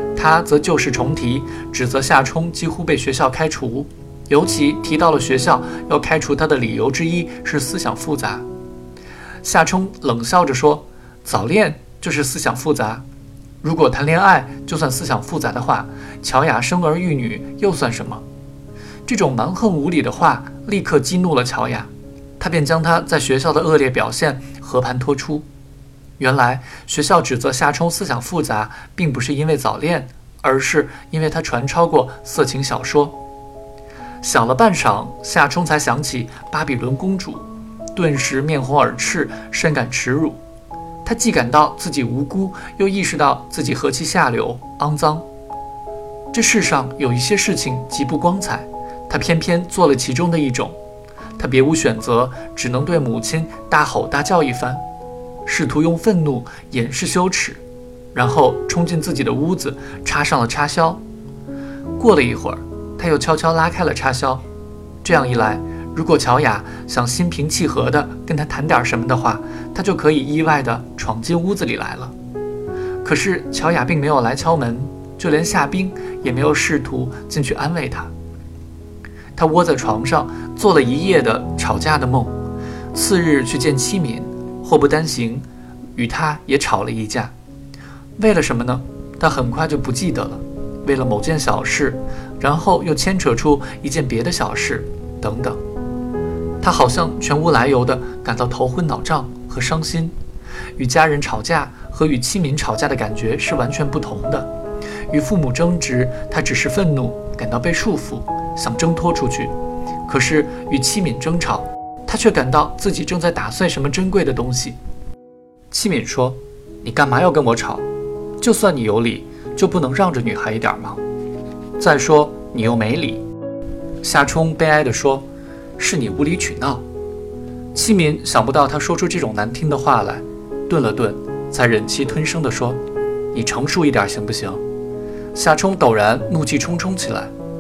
他则旧事重提，指责夏冲几乎被学校开除，尤其提到了学校要开除他的理由之一是思想复杂。夏冲冷笑着说：“早恋就是思想复杂。”如果谈恋爱就算思想复杂的话，乔雅生儿育女又算什么？这种蛮横无理的话立刻激怒了乔雅。他便将他在学校的恶劣表现和盘托出。原来学校指责夏冲思想复杂，并不是因为早恋，而是因为他传抄过色情小说。想了半晌，夏冲才想起巴比伦公主，顿时面红耳赤，深感耻辱。他既感到自己无辜，又意识到自己何其下流、肮脏。这世上有一些事情极不光彩，他偏偏做了其中的一种。他别无选择，只能对母亲大吼大叫一番。试图用愤怒掩饰羞耻，然后冲进自己的屋子，插上了插销。过了一会儿，他又悄悄拉开了插销。这样一来，如果乔雅想心平气和地跟他谈点什么的话，他就可以意外地闯进屋子里来了。可是乔雅并没有来敲门，就连夏冰也没有试图进去安慰他。他窝在床上做了一夜的吵架的梦，次日去见妻敏。祸不单行，与他也吵了一架。为了什么呢？他很快就不记得了。为了某件小事，然后又牵扯出一件别的小事，等等。他好像全无来由的感到头昏脑胀和伤心。与家人吵架和与妻民吵架的感觉是完全不同的。与父母争执，他只是愤怒，感到被束缚，想挣脱出去。可是与妻敏争吵。他却感到自己正在打碎什么珍贵的东西。戚敏说：“你干嘛要跟我吵？就算你有理，就不能让着女孩一点吗？再说你又没理。”夏冲悲哀地说：“是你无理取闹。”戚敏想不到他说出这种难听的话来，顿了顿，才忍气吞声地说：“你成熟一点行不行？”夏冲陡然怒气冲冲起来，